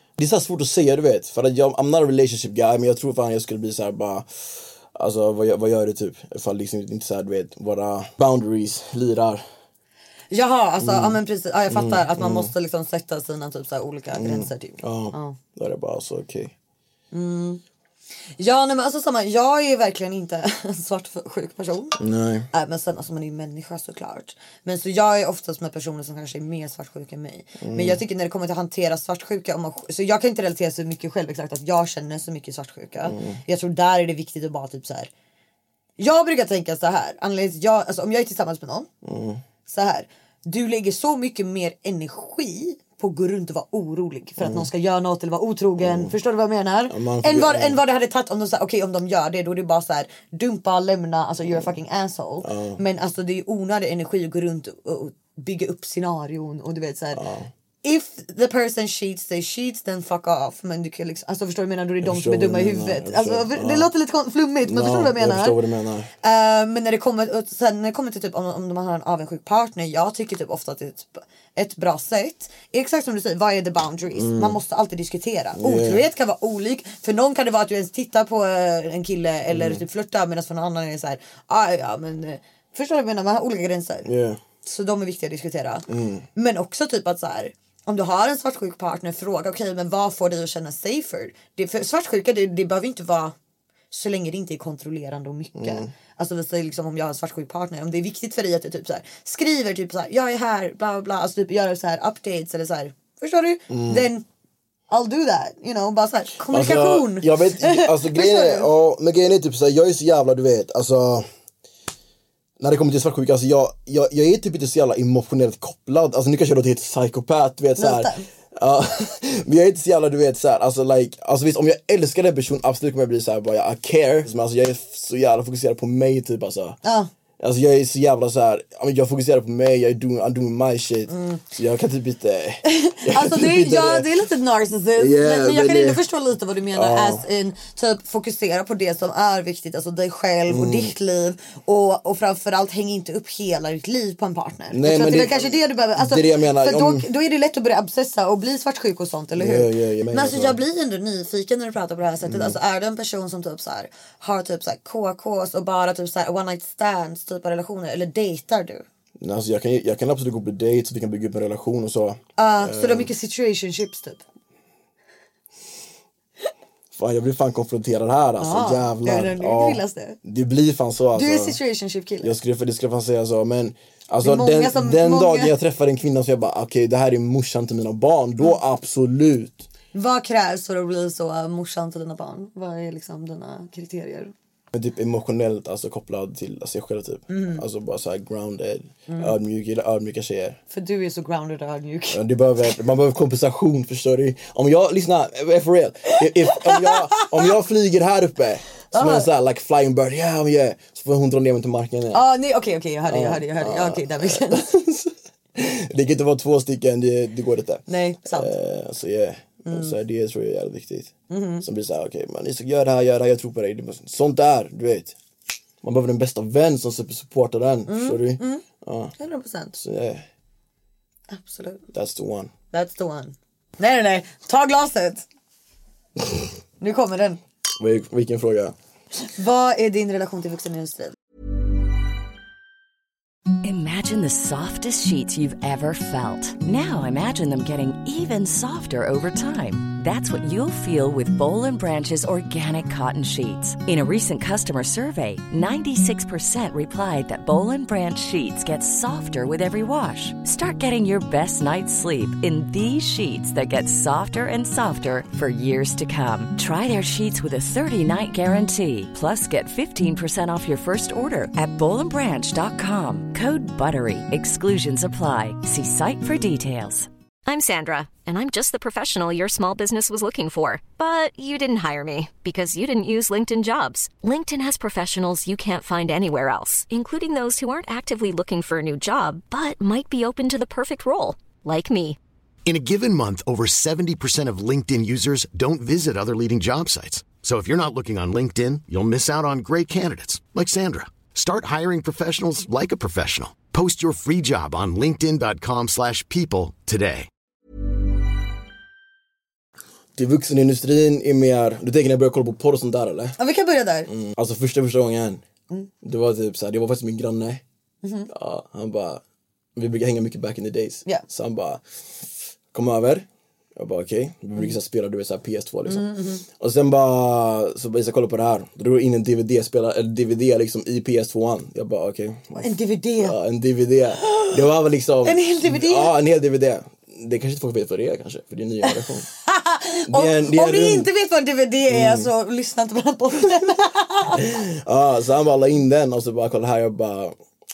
Det är så här svårt att säga du vet, för att jag, I'm not a relationship guy men jag tror fan jag skulle bli såhär bara Alltså vad, gör- vad gör du typ? Ifall liksom inte såhär du vet, våra boundaries lirar. Jaha, alltså ja Mm. men precis. Ja, jag fattar att man måste liksom sätta sina typ så här olika gränser typ. Mm. Ja. Då är det bara alltså okej. Ja nej, men alltså samma, jag är verkligen inte en svartsjuk person. Nej. Nej men sen alltså man är ju människa såklart. Men så jag är oftast med personer som kanske är mer svartsjuka än mig. Men jag tycker när det kommer till att hantera svartsjuka. Om man, så jag kan inte relatera så mycket själv exakt att jag känner så mycket svartsjuka. Jag tror där är det viktigt att bara typ så här. Jag brukar tänka så här. Anledningen till att jag, alltså, om jag är tillsammans med någon. Mm. Så här. Du lägger så mycket mer energi på att gå runt och vara orolig för att någon ska göra något eller vara otrogen. Förstår du vad jag menar? Mm. man får än, göra vad, det. än vad det hade tagit om de, så här, okej, om de gör det. Då är det bara så här, dumpa, lämna, alltså you're a fucking asshole. Men alltså det är ju onödig energi att gå runt och, och bygga upp scenarion och du vet så här. If the person cheats, they cheats, then fuck off. Men du kan liksom, alltså förstår du vad jag menar? Då är det de som förstår är dumma vad i du menar, jag huvudet. förstår. Alltså, det Ja. låter lite kon- flummigt men förstår du vad jag menar? Jag förstår vad du menar. Eh, men när det kommer, och sen när det kommer till typ om, om man har en avundsjuk partner. Jag tycker typ ofta att det är typ ett bra sätt. är Exakt som du säger, vad är the boundaries? Man måste alltid diskutera. Otrohet kan vara olik. För någon kan det vara att du ens tittar på eh, en kille eller typ flörtar medan för någon annan är det så här. Ah, ja, men, eh, förstår du vad jag menar? Man har olika gränser. Yeah. Så de är viktiga att diskutera. Mm. Men också typ att så här. Om du har en svartsjuk partner, fråga okej men vad får dig att känna safer? Det, för svartsjuka det, det behöver inte vara så länge det inte är kontrollerande och mycket. Mm. Alltså vi säger liksom om jag har en svartsjuk partner, om det är viktigt för dig att du typ så här, skriver typ så här, jag är här, bla bla bla, alltså typ göra så här updates eller så här. Förstår du? Then I'll do that, you know, bara så här kommunikation. Mm. Alltså, jag vet, alltså grejen Förstår är, du? ja, men grejen är typ såhär, jag är så jävla du vet, alltså när det kommer till svartsjuka, alltså jag, jag, jag är typ inte så jävla emotionellt kopplad, alltså nu kanske jag låter helt psykopat, du vet såhär. Vänta. Ja, men jag är inte så jävla du vet såhär, alltså like, alltså visst om jag älskar den personen absolut kommer jag bli såhär bara I care, men alltså jag är så jävla fokuserad på mig typ alltså. Ja. Alltså jag är så jävla såhär, ja, men jag fokuserar på mig, jag är doing, I'm doing my shit. Mm. Så jag kan typ inte... jag kan Alltså typ det, är- inte- ja, det är lite narcissism. Yeah, men, men jag men kan det- ändå förstå lite vad du menar. As in, typ, fokusera på det som är viktigt. Alltså dig själv Mm. och ditt liv. Och, och framförallt häng inte upp hela ditt liv på en partner. Nej, jag tror men att det, det- är kanske det du behöver. Alltså, det är det jag menar. För då, Om- då är det lätt att börja obsessa och bli svartsjuk och sånt. Eller hur? Ja, ja, jag Mm. menar men alltså, så. jag blir ändå nyfiken när du pratar på det här sättet. Alltså, är det en person som typ så här, har typ så här, KKs och bara typ så här, one night stands typ av relationer? Eller dejtar du? Nej, Alltså jag, kan, jag kan absolut gå på dejt så vi kan bygga upp en relation och så. Ja, Så Eh. det är mycket situationships typ? Fan, jag blir fan konfronterad här alltså. Ja, Jävlar. det är det. Ja. Grillas det? det blir fan så alltså. Du är situationship kille. jag skulle, det skulle fan säga så men alltså Det är många den, som- den många- dagen jag träffar en kvinna så jag bara okej det här är morsan till mina barn, Mm. då absolut. Vad krävs för att bli så äh, morsan till dina barn? Vad är liksom dina kriterier? Men typ emotionellt alltså kopplad till sig själv typ. Mm. Alltså bara såhär grounded, ödmjuk, gillar ödmjuka tjejer. För du är så grounded och ödmjuk. Men Det behöver, man behöver kompensation förstår du. Om jag, lyssna, eh, for real. If, if, om, jag, om jag flyger här uppe som Ah. en sån här like flying bird, yeah, yeah, så får hon dra ner mig till marken igen. Ja, ah, nej okej okej jag hörde jag hörde jag hörde. Ja, okej that makes sense. Det kan inte vara två stycken, det, det går inte. Nej, sant. Eh, så yeah. Så här, det tror jag är jävligt viktigt. Som blir såhär, okej man Isak, gör det här, gör det här, jag tror på dig. Det är bara så- Sånt där, du vet. Man behöver en bästa vän som sup- supportar den, förstår du? 100%. Så yeah, Absolut. that's the one. That's the one. Nej nej nej, ta glaset! Nu kommer den. Vil- Vilken fråga? Vad är din relation till vuxenindustrin? Imagine the softest sheets you've ever felt. Now imagine them getting even softer over time. That's what you'll feel with Bowl and Branch's organic cotton sheets. In a recent customer survey, 96% replied that Bowl and Branch sheets get softer with every wash. Start getting your best night's sleep in these sheets that get softer and softer for years to come. Try their sheets with a 30-night guarantee. Plus, get 15% off your first order at bowlandbranch.com. Code BUTTERY. Exclusions apply. See site for details. I'm Sandra, and I'm just the professional your small business was looking for. But you didn't hire me because you didn't use LinkedIn jobs. LinkedIn has professionals you can't find anywhere else, including those who aren't actively looking for a new job but might be open to the perfect role, like me. In a given month, over 70% of LinkedIn users don't visit other leading job sites. So if you're not looking on LinkedIn, you'll miss out on great candidates like Sandra. Start hiring professionals like a professional. Post your free job on linkedin.com/people slash people today. Till vuxenindustrin är mer, du tänker när jag började kolla på porr och sånt där eller? Ja, vi kan börja där. Alltså första första gången Mm. Det var typ såhär, det var faktiskt min granne ja, Han bara Vi brukar hänga mycket back in the days Mhm. Ja. Så han bara Kom över Jag bara okej Vi Mm. brukar så här spela du vet såhär PS2 liksom Och sen bara Så bara jag ska kolla på det här Då drog jag in en DVD-spelare, eller DVD liksom i PS2an Jag bara okej En DVD. Ja, en DVD. Det var väl liksom... En hel DVD? Ja, en hel DVD. det kanske inte folk vet vad det är kanske, för det är en ny generation. Det Om, är en- det är om en ni rund- Mm. inte vet vad DVD är så lyssna inte på den här podden. Ja, så Alltså, han bara la in den och så bara kolla här, jag bara...